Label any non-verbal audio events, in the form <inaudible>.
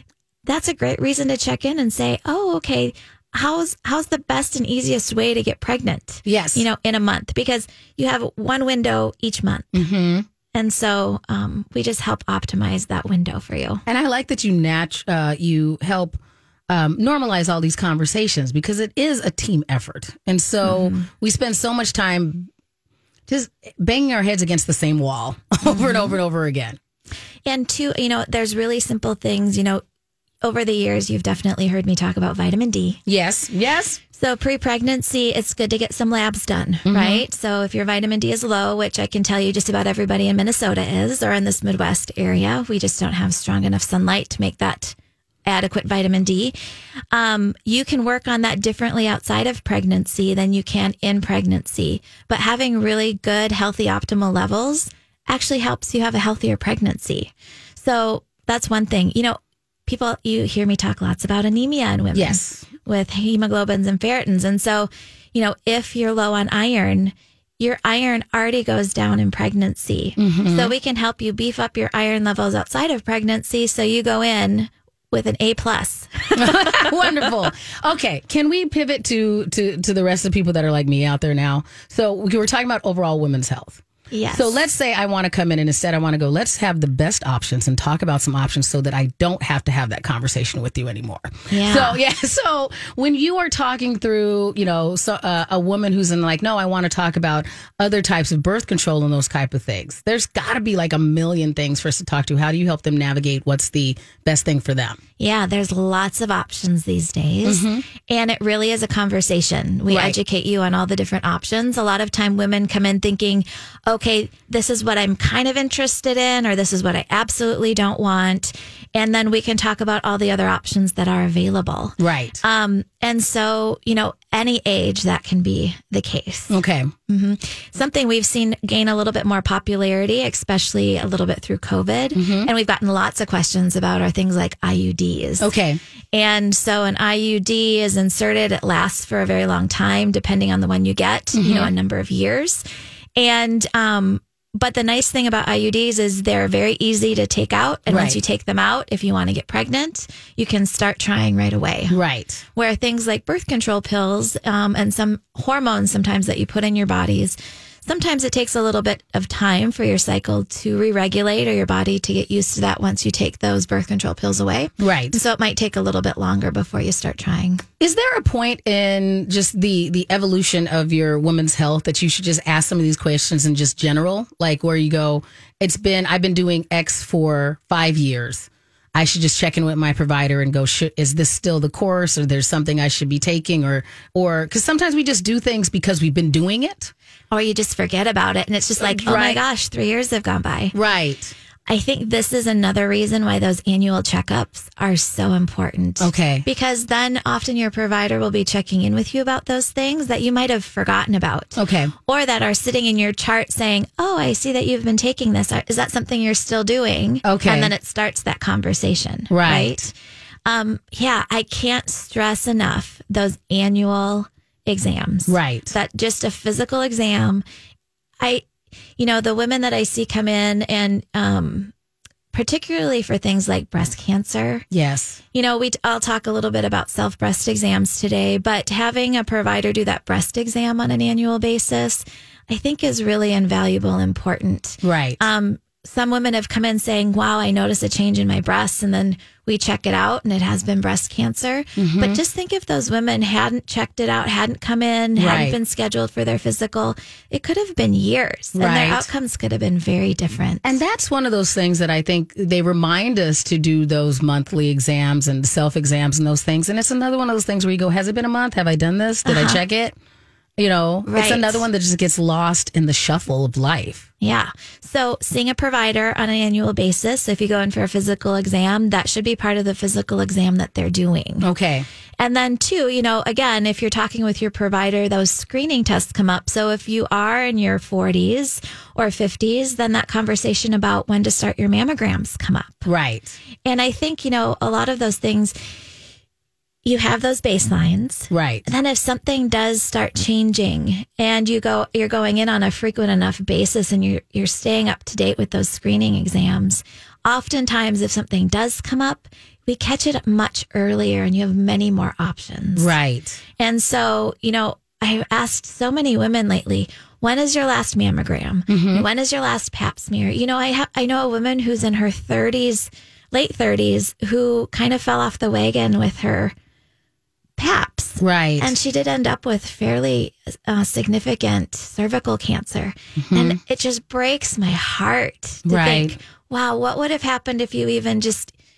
That's a great reason to check in and say, oh, okay, how's how's the best and easiest way to get pregnant? Yes. You know, in a month because you have one window each month. Mm-hmm. And so um, we just help optimize that window for you. And I like that you nat- uh, you help um, normalize all these conversations because it is a team effort. And so we spend so much time just banging our heads against the same wall <laughs> over and mm-hmm. over and over again. And two, you know, there's really simple things. You know, over the years, you've definitely heard me talk about vitamin D. Yes. Yes. So pre-pregnancy, it's good to get some labs done, mm-hmm. right? So if your vitamin D is low, which I can tell you just about everybody in Minnesota is, or in this Midwest area, we just don't have strong enough sunlight to make that adequate vitamin D. Um, you can work on that differently outside of pregnancy than you can in pregnancy. But having really good, healthy, optimal levels actually helps you have a healthier pregnancy. So that's one thing. You know, people, you hear me talk lots about anemia in women Yes. with hemoglobins and ferritins. And so, you know, if you're low on iron, your iron already goes down in pregnancy. So we can help you beef up your iron levels outside of pregnancy. So you go in with an A plus. <laughs> <laughs> Wonderful. Okay, can we pivot to to to the rest of the people that are like me out there now? So we were talking about overall women's health. Yes. So let's say I want to come in and instead I want to go, let's have the best options and talk about some options so that I don't have to have that conversation with you anymore. Yeah. So, <laughs> yeah. So when you are talking through, you know, so, uh, a woman who's in like, no, I want to talk about other types of birth control and those type of things, there's got to be like a million things for us to talk to. How do you help them navigate what's the best thing for them? Yeah, there's lots of options these days. And it really is a conversation. We Right. educate you on all the different options. A lot of time women come in thinking, okay, this is what I'm kind of interested in, or this is what I absolutely don't want. And then we can talk about all the other options that are available. Right. Um, and so, you know, any age that can be the case. okay. Mm-hmm. Something we've seen gain a little bit more popularity, especially a little bit through COVID. Mm-hmm. And we've gotten lots of questions about are things like IUDs. Okay. And so an IUD is inserted. It lasts for a very long time, depending on the one you get, you know, mm-hmm. a number of years. And, um, but the nice thing about IUDs is they're very easy to take out. And Right. once you take them out, if you want to get pregnant, you can start trying right away. Right. Where things like birth control pills um, and some hormones sometimes that you put in your bodies, sometimes it takes a little bit of time for your cycle to re regulate or your body to get used to that once you take those birth control pills away. Right. And so it might take a little bit longer before you start trying. Is there a point in just the the evolution of your woman's health that you should just ask some of these questions in just general, like where you go, it's been I've been doing X for five years. I should just check in with my provider and go, is this still the course, or there's something I should be taking, or or because sometimes we just do things because we've been doing it. Or you just forget about it and it's just like, oh my gosh, three years have gone by. Right. I think this is another reason why those annual checkups are so important. Okay. Because then often your provider will be checking in with you about those things that you might have forgotten about. Okay. Or that are sitting in your chart saying, Oh, I see that you've been taking this. Is that something you're still doing? Okay. And then it starts that conversation. Right. Um, yeah, I can't stress enough those annual exams. Right. That just a physical exam. I, you know, the women that I see come in and, um, particularly for things like breast cancer, Yes. you know, we I'll talk a little bit about self breast exams today, but having a provider do that breast exam on an annual basis, I think is really invaluable and important. Right. Um, some women have come in saying, "Wow, I noticed a change in my breasts," and then we check it out, and it has been breast cancer. Mm-hmm. But just think if those women hadn't checked it out, hadn't come in, Right. hadn't been scheduled for their physical, it could have been years, and their outcomes could have been very different. And that's one of those things that I think they remind us to do those monthly exams and self exams and those things. And it's another one of those things where you go, Has it been a month? Have I done this? Did I check it? You know, it's another one that just gets lost in the shuffle of life. Yeah. So seeing a provider on an annual basis, so if you go in for a physical exam, that should be part of the physical exam that they're doing. Okay. And then two, you know, again, if you're talking with your provider, those screening tests come up. So if you are in your 40s or 50s, then that conversation about when to start your mammograms come up. Right. And I think, you know, a lot of those things, you have those baselines. Right. Then if something does start changing and you go you're going in on a frequent enough basis and you're you're staying up to date with those screening exams, oftentimes if something does come up, we catch it much earlier and you have many more options. Right. And so, you know, I've asked so many women lately, when is your last mammogram? Mm-hmm. When is your last pap smear? You know, I have I know a woman who's in her 30s, late 30s, who kind of fell off the wagon with her paps. Right. And she did end up with fairly uh, significant cervical cancer. And it just breaks my heart to Mm-hmm. Right. think, wow, what would have happened if you even just